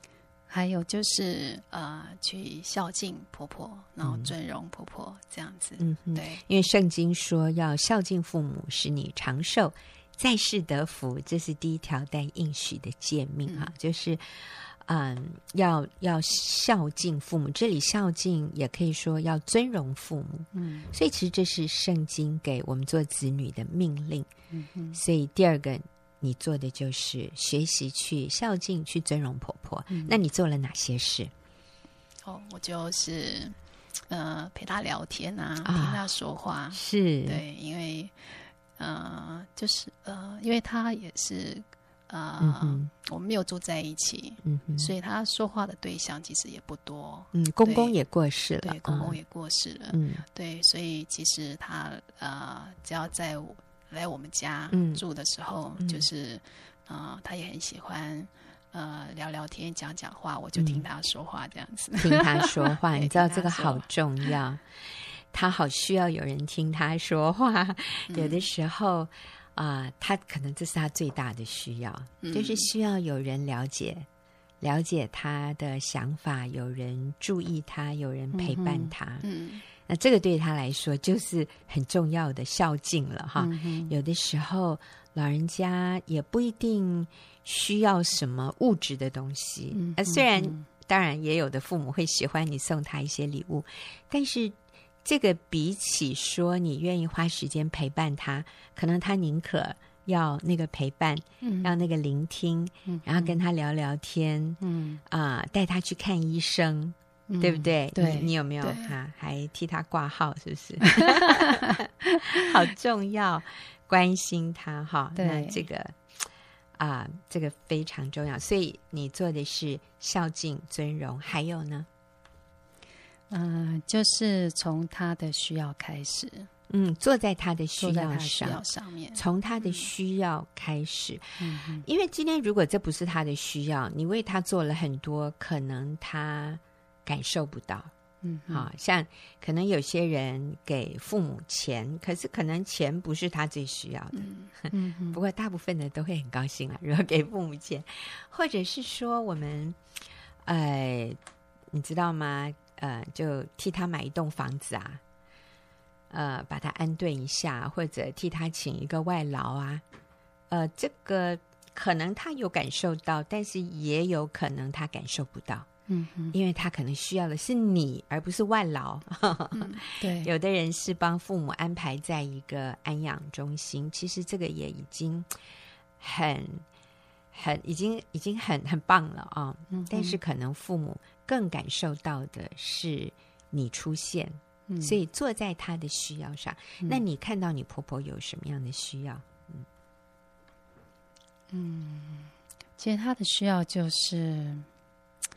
还有就是呃，去孝敬婆婆，然后尊荣婆婆、这样子。嗯哼，对，因为圣经说要孝敬父母，使你长寿，在世得福，这是第一条带应许的诫命哈、就是。嗯，要要孝敬父母，这里孝敬也可以说要尊荣父母，嗯所以其实这是圣经给我们做子女的命令。嗯哼所以第二个你做的就是学习去孝敬、去尊荣婆婆。嗯那你做了哪些事？哦，我就是呃陪她聊天啊，啊听她说话，是，对，因为呃就是呃，因为她也是呃、嗯哼，我们没有住在一起，嗯哼，所以她说话的对象其实也不多。嗯，公公啊对也过世了，对，公公也，也过世了，嗯对，所以其实他呃，只要在我来我们家嗯住的时候，嗯就是呃，他也很喜欢呃聊聊天、讲讲话，我就听嗯他说话这样子。 听他说话， 对你知道听这他个说好话重要，他好需要有人听他说话。嗯有的时候啊、他可能这是他最大的需要，就是嗯需要有人了解。了解他的想法，有人注意他，有人陪伴嗯哼他。嗯那这个对他来说就是很重要的孝敬了哈。嗯哼有的时候老人家也不一定需要什么物质的东西，嗯呃，虽然嗯当然也有的父母会喜欢你送他一些礼物，但是这个比起说你愿意花时间陪伴他，可能他宁可要那个陪伴，嗯要那个聆听，嗯然后跟他聊聊天嗯，啊、带他去看医生。嗯对不？对？对你你有没有对哈？还替他挂号，是不 是？ 好重要，关心他哈。对那这个啊、这个非常重要。所以你做的是孝敬、尊荣，还有呢，嗯，就是从他的需要开始，嗯，坐在他的需坐在他要的需上要，嗯上面。从他的需要开始。嗯哼因为今天如果这不是他的需要，你为他做了很多，可能他感受不到。嗯哼，啊、像可能有些人给父母钱，可是可能钱不是他最需要的。嗯嗯哼不过大部分的都会很高兴 啊，如果给父母钱，或者是说我们，呃，你知道吗？呃，就替他买一栋房子啊，呃，把他安顿一下，或者替他请一个外劳啊，呃，这个可能他有感受到，但是也有可能他感受不到。嗯哼，因为他可能需要的是你，而不是外劳。 对，有的人是帮父母安排在一个安养中心，其实这个也已经很、很、已经、已经很很棒了啊、嗯哼但是可能父母更感受到的是你出现，嗯所以坐在他的需要上。那你看到你婆婆有什么样的需要？其实他的需要就是，